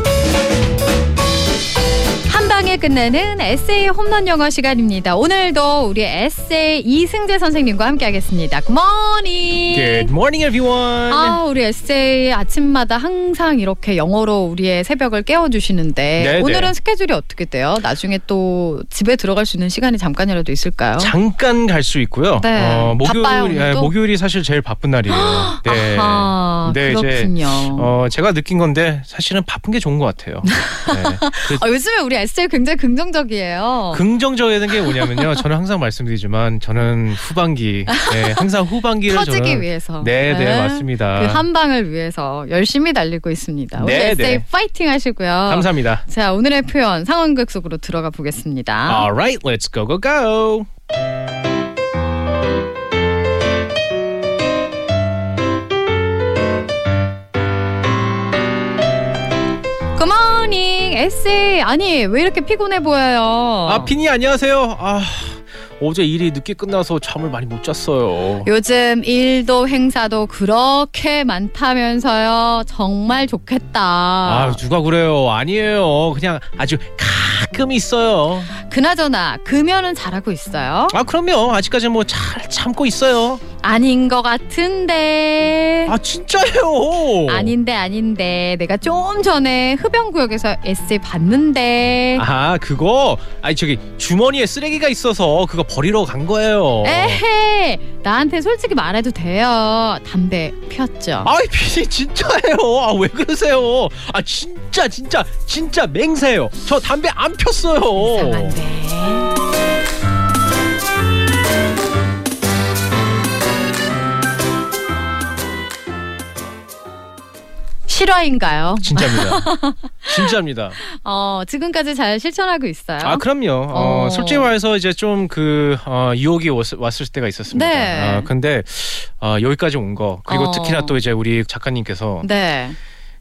한 방에 끝내는 에세이 홈런 영어 시간입니다. 오늘도 우리 에세이 이승재 선생님과 함께하겠습니다. Good morning. Good morning, everyone. 아, 우리 에세이 아침마다 항상 이렇게 영어로 우리의 새벽을 깨워주시는데 네네. 오늘은 스케줄이 어떻게 돼요? 나중에 또 집에 들어갈 수 있는 시간이 잠깐이라도 있을까요? 잠깐 갈 수 있고요. 네. 목요일, 바빠요, 오늘도? 아, 예, 목요일이 사실 제일 바쁜 날이에요. 네. 아하, 네, 이제, 그렇군요. 어, 제가 느낀 건데 사실은 바쁜 게 좋은 것 같아요. 네. 그 아, 요즘에 우리 에세이 굉장히 긍정적이에요. 긍정적인 게 뭐냐면요. 저는 항상 말씀드리지만 저는 후반기, 네, 항상 후반기를 터지기 저는 위해서. 네, 네, 맞습니다. 그 한방을 위해서 열심히 달리고 있습니다. 우리 네, 에세이 네. 파이팅 하시고요. 감사합니다. 자, 오늘의 표현 상황극 속으로 들어가 보겠습니다. Alright, let's go go go. Good morning, 에세이. 아니, 왜 이렇게 피곤해 보여요? 아 피니 안녕하세요. 아 어제 일이 늦게 끝나서 잠을 많이 못 잤어요. 요즘 일도 행사도 그렇게 많다면서요. 정말 좋겠다. 아 누가 그래요? 아니에요. 그냥 아주 가끔 있어요. 그나저나 금연은 잘하고 있어요? 아 그럼요. 아직까지 뭐 잘 참고 있어요. 아닌 것 같은데. 아 진짜예요. 아닌데 아닌데 내가 좀 전에 흡연구역에서 에세이 봤는데 아 그거 아니 저기 주머니에 쓰레기가 있어서 그거 버리러 간 거예요. 에헤 나한테 솔직히 말해도 돼요 담배 피웠죠 아이 피디 진짜예요. 아 왜 그러세요? 아 진짜 진짜 진짜 맹세요. 저 담배 안 폈어요. 이상한데 실화인가요? 진짜입니다. 진짜입니다. 어 지금까지 잘 실천하고 있어요. 아 그럼요. 어, 어. 솔직히 말해서 이제 좀 그 어, 유혹이 왔, 왔을 때가 있었습니다. 네. 아, 근데 어, 여기까지 온 거. 그리고 어. 특히나 또 이제 우리 작가님께서 네